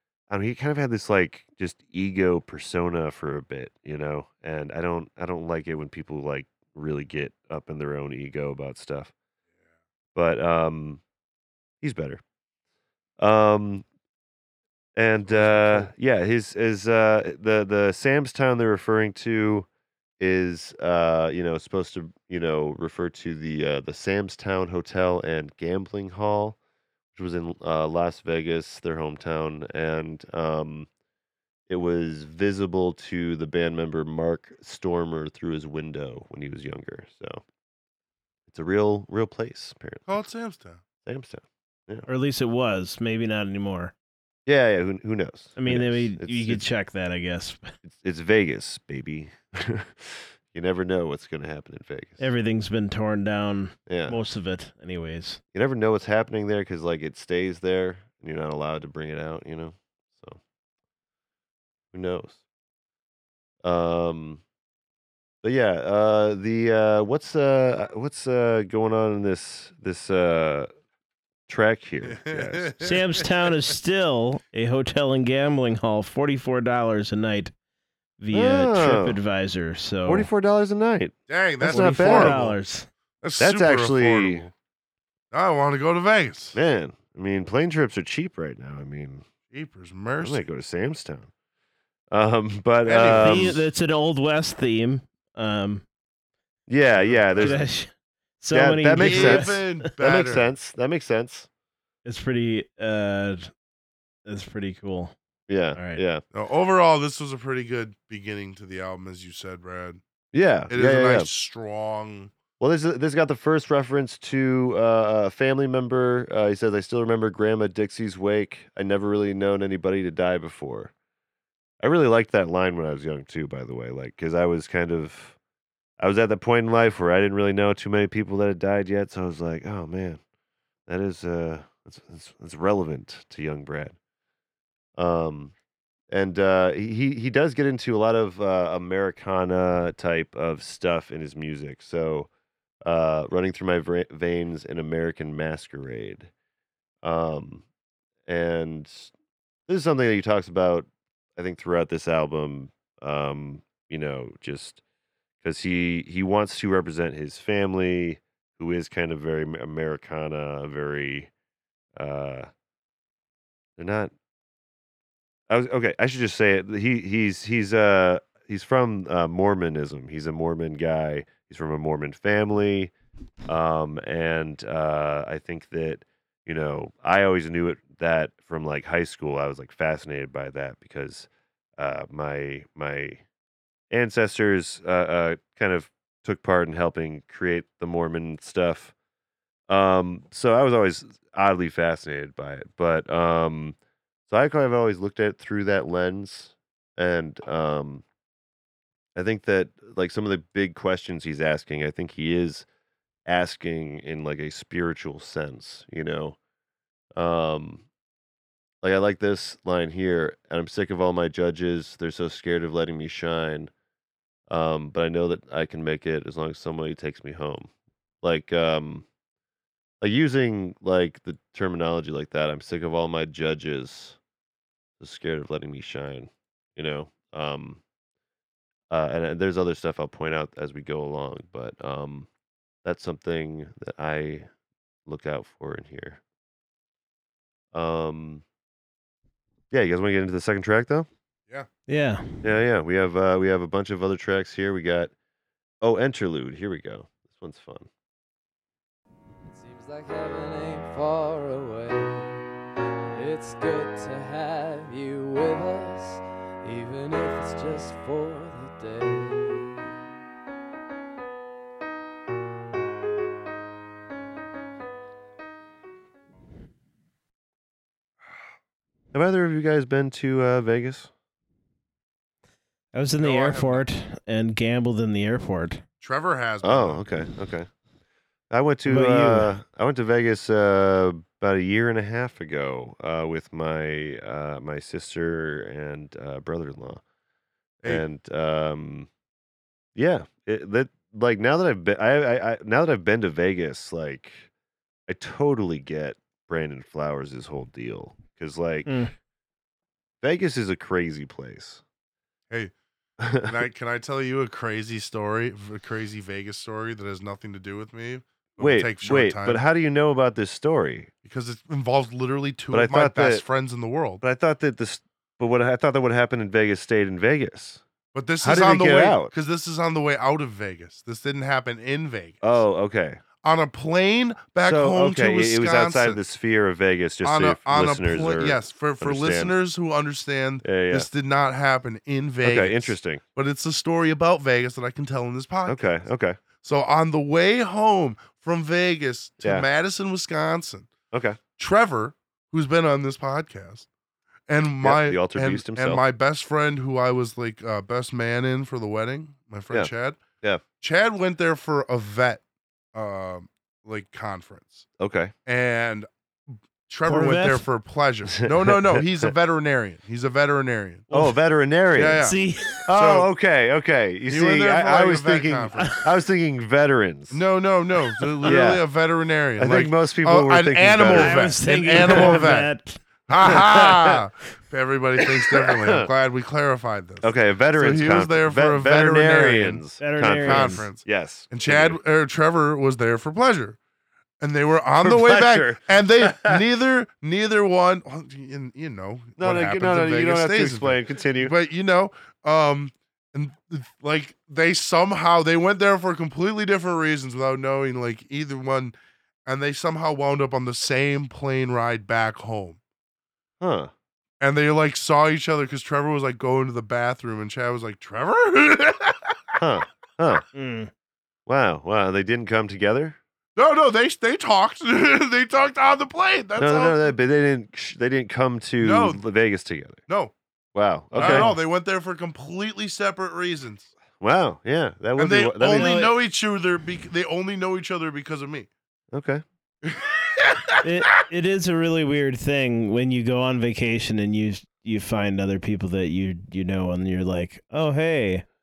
I mean, he kind of had this like just ego persona for a bit, you know. And I don't, I don't like it when people like really get up in their own ego about stuff. But um, he's better. Um, and uh, yeah, his is uh the the Sam's Town they're referring to is uh you know supposed to you know refer to the uh, the Sam's Town Hotel and Gambling Hall, which was in uh, Las Vegas, their hometown, and um it was visible to the band member Mark Stoermer through his window when he was younger. So it's a real, real place apparently. Call it Sam's Town. Samstown. or at least it was. Maybe not anymore. Yeah, yeah. Who, who knows? I mean, I knows? mean, you could check that, I guess. It's, it's Vegas, baby. you never know what's going to happen in Vegas. Everything's been torn down, yeah, most of it, anyways. you never know what's happening there because like it stays there and you're not allowed to bring it out. You know, so who knows? Um, but yeah, uh, the uh, what's uh, what's uh going on in this this uh track here? guys? Sam's Town is still a hotel and gambling hall, forty-four dollars a night via Oh. TripAdvisor. So Forty four dollars a night. Dang, that's, That's not forty-four bad. affordable. dollars. That's, That's super actually- affordable. I want to go to Vegas. Man, I mean, plane trips are cheap right now. I mean, Jeepers I mercy. might go to Sam's Town. Um, but um, it's an old west theme. Um, yeah, yeah. There's there's so Yeah, many. that makes sense. Even that makes sense. That makes sense. It's pretty. Uh, it's pretty cool. Yeah, All right. yeah, No, overall, this was a pretty good beginning to the album, as you said, Brad. yeah. It is yeah, a yeah, nice, yeah. strong. Well, this is, this got the first reference to uh, a family member. Uh, he says, "I still remember Grandma Dixie's wake. I never really known anybody to die before." I really liked that line when I was young too. By the way, like because I was kind of, I was at the point in life where I didn't really know too many people that had died yet. So I was like, "Oh man, that is uh, that's that's, that's relevant to young Brad." Um, and uh, he he does get into a lot of uh, Americana type of stuff in his music. So uh, running through my vra- veins an American Masquerade. Um, and this is something that he talks about, I think, throughout this album. Um, you know, just because he he wants to represent his family, who is kind of very Americana, very. Uh, they're not. I was okay. I should just say it. He he's he's uh he's from uh, Mormonism. He's a Mormon guy. He's from a Mormon family, um, and uh, I think that you know I always knew it that from like high school. I was like fascinated by that because uh, my my ancestors uh, uh, kind of took part in helping create the Mormon stuff. Um, so I was always oddly fascinated by it, but um, so I kind of always looked at it through that lens, and um, I think that like some of the big questions he's asking, I think he is asking in like a spiritual sense, you know. Um like I like this line here, and I'm sick of all my judges. They're so scared of letting me shine. Um, but I know that I can make it as long as somebody takes me home. Like um like using like the terminology like that, I'm sick of all my judges. So scared of letting me shine, you know. Um uh, and, and there's other stuff I'll point out as we go along, but um, that's something that I look out for in here. Um, yeah, you guys want to get into the second track though? Yeah. Yeah, yeah. Yeah. We have uh, we have a bunch of other tracks here. We got oh interlude. Here we go. This one's fun. It Seems like heaven ain't far away. It's good to have you with us, even if it's just for the day. Have either of you guys been to uh, Vegas? I was in the No, I have not. airport and gambled in the airport. Trevor has. been, Oh, okay, okay. I went to What about you? uh, I went to Vegas uh, about a year and a half ago uh, with my uh, my sister and uh, brother-in-law, Hey. and um, yeah, it, that like now that I've been I, I, I now that I've been to Vegas, like I totally get Brandon Flowers' whole deal because like Mm. Vegas is a crazy place. Hey, Can I can I tell you a crazy story, a crazy Vegas story that has nothing to do with me? but wait, wait, time? but how do you know about this story? because it involves literally two But of my best that- friends in the world. But I thought that this, but what I thought that what happened in Vegas stayed in Vegas. But this How is on the way out? because this is on the way out of Vegas. This didn't happen in Vegas. Oh, okay. On a plane back so, home okay, to it- Wisconsin. it was outside of the sphere of Vegas, just on so a, on a listeners are. yes, for for understand. listeners who understand, Yeah, yeah. this did not happen in Vegas. Okay, interesting. But it's a story about Vegas that I can tell in this podcast. Okay, okay, So on the way home from Vegas to Yeah. Madison, Wisconsin, okay. Trevor, who's been on this podcast, and my the Alter and, Beast and my best friend, who I was like uh, best man in for the wedding, my friend. Chad. Yeah. Chad went there for a vet, um, like conference, Okay. and Trevor went there for pleasure. No, no, no. He's a veterinarian. He's a veterinarian. Oh, veterinarian. Yeah, yeah. See, Oh, okay, okay. You He see, I, I like, a was thinking, conference. I was thinking veterans. No, no, no. Literally Yeah. a veterinarian. I like, think most people oh, were an thinking animal veterans. I vet. was An animal of vet. ha ha. Everybody thinks differently. I'm glad we clarified this. Okay, a veterans. he was conf- there for vet- a veterinarian veterinarians Veterinarian. conference. Conference. Yes, And Chad or Trevor was there for pleasure. And they were on For the way pleasure. back, and they neither neither one. well, You, you know, No, what no, happens no, no. in You Vegas don't have to stays in explain. Continue. but you know um and like they somehow they went there for completely different reasons without knowing like either one and they somehow wound up on the same plane ride back home Huh? And they like saw each other because trevor was like going to the bathroom and chad was like trevor Huh? Huh? Mm. Wow! Wow! They didn't come together. no no they they talked they talked on the plane that's no, no, all no, they, but they didn't. They didn't come to No. Vegas together. no Wow. not Okay. at all they went there for completely separate reasons Wow. Yeah. That would and they be- only be- know each other be- they only know each other because of me Okay. it it is a really weird thing when you go on vacation and you you find other people that you you know and you're like, oh hey,